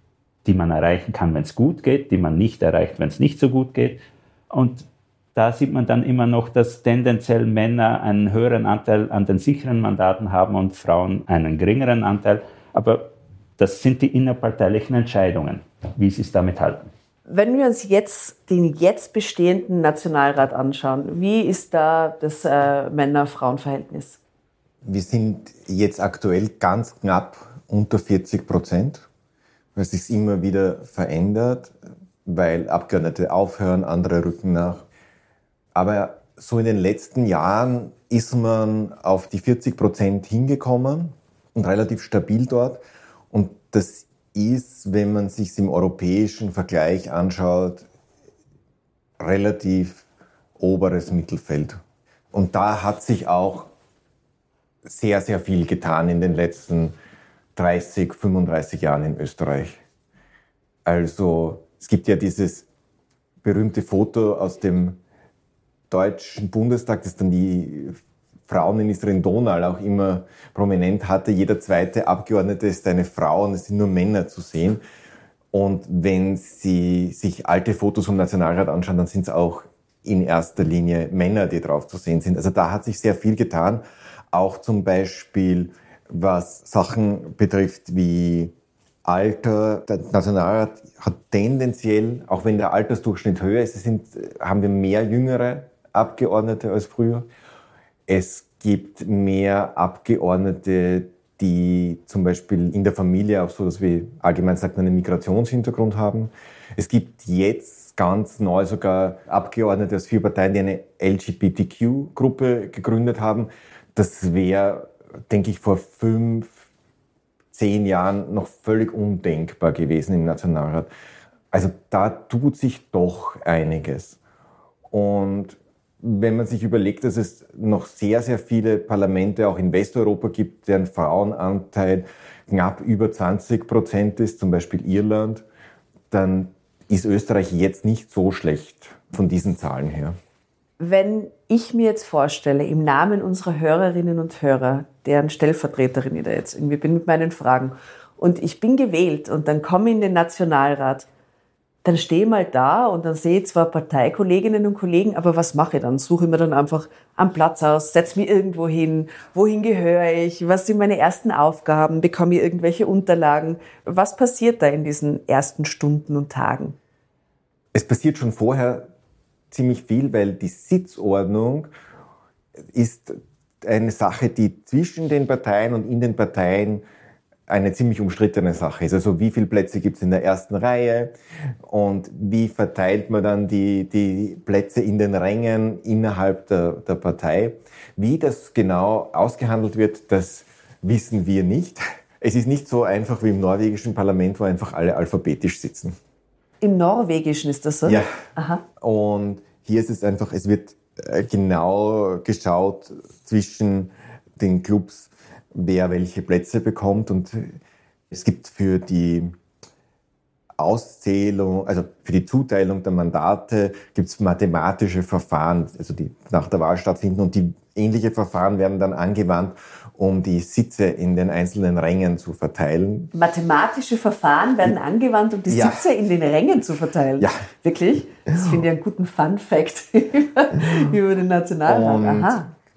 die man erreichen kann, wenn es gut geht, die man nicht erreicht, wenn es nicht so gut geht. Und da sieht man dann immer noch, dass tendenziell Männer einen höheren Anteil an den sicheren Mandaten haben und Frauen einen geringeren Anteil. Aber das sind die innerparteilichen Entscheidungen, wie sie es damit halten. Wenn wir uns jetzt den jetzt bestehenden Nationalrat anschauen, wie ist da das äh, Männer-Frauen-Verhältnis? Wir sind jetzt aktuell ganz knapp unter 40 Prozent, weil es sich immer wieder verändert, weil Abgeordnete aufhören, andere rücken nach. Aber so in den letzten Jahren ist man auf die 40 Prozent hingekommen und relativ stabil dort. Und das ist, wenn man sich im europäischen Vergleich anschaut, relativ oberes Mittelfeld. Und da hat sich auch sehr, sehr viel getan in den letzten 30, 35 Jahren in Österreich. Also es gibt ja dieses berühmte Foto aus dem Deutschen Bundestag, das dann die Frauenministerin Donal auch immer prominent hatte. Jeder zweite Abgeordnete ist eine Frau und es sind nur Männer zu sehen. Und wenn Sie sich alte Fotos vom Nationalrat anschauen, dann sind es auch in erster Linie Männer, die drauf zu sehen sind. Also da hat sich sehr viel getan. Auch zum Beispiel, was Sachen betrifft wie Alter. Der Nationalrat hat tendenziell, auch wenn der Altersdurchschnitt höher ist, sind, haben wir mehr jüngere Abgeordnete als früher. Es gibt mehr Abgeordnete, die zum Beispiel in der Familie auch so, dass wir allgemein sagt, einen Migrationshintergrund haben. Es gibt jetzt ganz neu sogar Abgeordnete aus vier Parteien, die eine LGBTQ-Gruppe gegründet haben. Das wäre, denke ich, vor fünf, zehn Jahren noch völlig undenkbar gewesen im Nationalrat. Also da tut sich doch einiges. Und wenn man sich überlegt, dass es noch sehr, sehr viele Parlamente auch in Westeuropa gibt, deren Frauenanteil knapp über 20 Prozent ist, zum Beispiel Irland, dann ist Österreich jetzt nicht so schlecht von diesen Zahlen her. Wenn ich mir jetzt vorstelle, im Namen unserer Hörerinnen und Hörer, deren Stellvertreterin ich da jetzt irgendwie bin mit meinen Fragen, und ich bin gewählt und dann komme ich in den Nationalrat, dann stehe mal da und dann sehe ich zwar Parteikolleginnen und Kollegen, aber was mache ich dann? Suche ich mir dann einfach am Platz aus, setze mich irgendwo hin, wohin gehöre ich, was sind meine ersten Aufgaben, bekomme ich irgendwelche Unterlagen? Was passiert da in diesen ersten Stunden und Tagen? Es passiert schon vorher ziemlich viel, weil die Sitzordnung ist eine Sache, die zwischen den Parteien und in den Parteien eine ziemlich umstrittene Sache ist. Also wie viele Plätze gibt es in der ersten Reihe und wie verteilt man dann die, die Plätze in den Rängen innerhalb der, der Partei. Wie das genau ausgehandelt wird, das wissen wir nicht. Es ist nicht so einfach wie im norwegischen Parlament, wo einfach alle alphabetisch sitzen. Im Norwegischen ist das so? Ja. Aha. Und hier ist es einfach, es wird äh, genau geschaut zwischen den Clubs, wer welche Plätze bekommt. Und es gibt für die Auszählung, also für die Zuteilung der Mandate gibt es mathematische Verfahren, also die nach der Wahl stattfinden und die ähnliche Verfahren werden dann angewandt, um die Sitze in den einzelnen Rängen zu verteilen. Mathematische Verfahren werden angewandt, um die ja. Sitze in den Rängen zu verteilen. Ja. Wirklich? Das finde ich einen guten Fun Fact über den Nationalrat. Aha.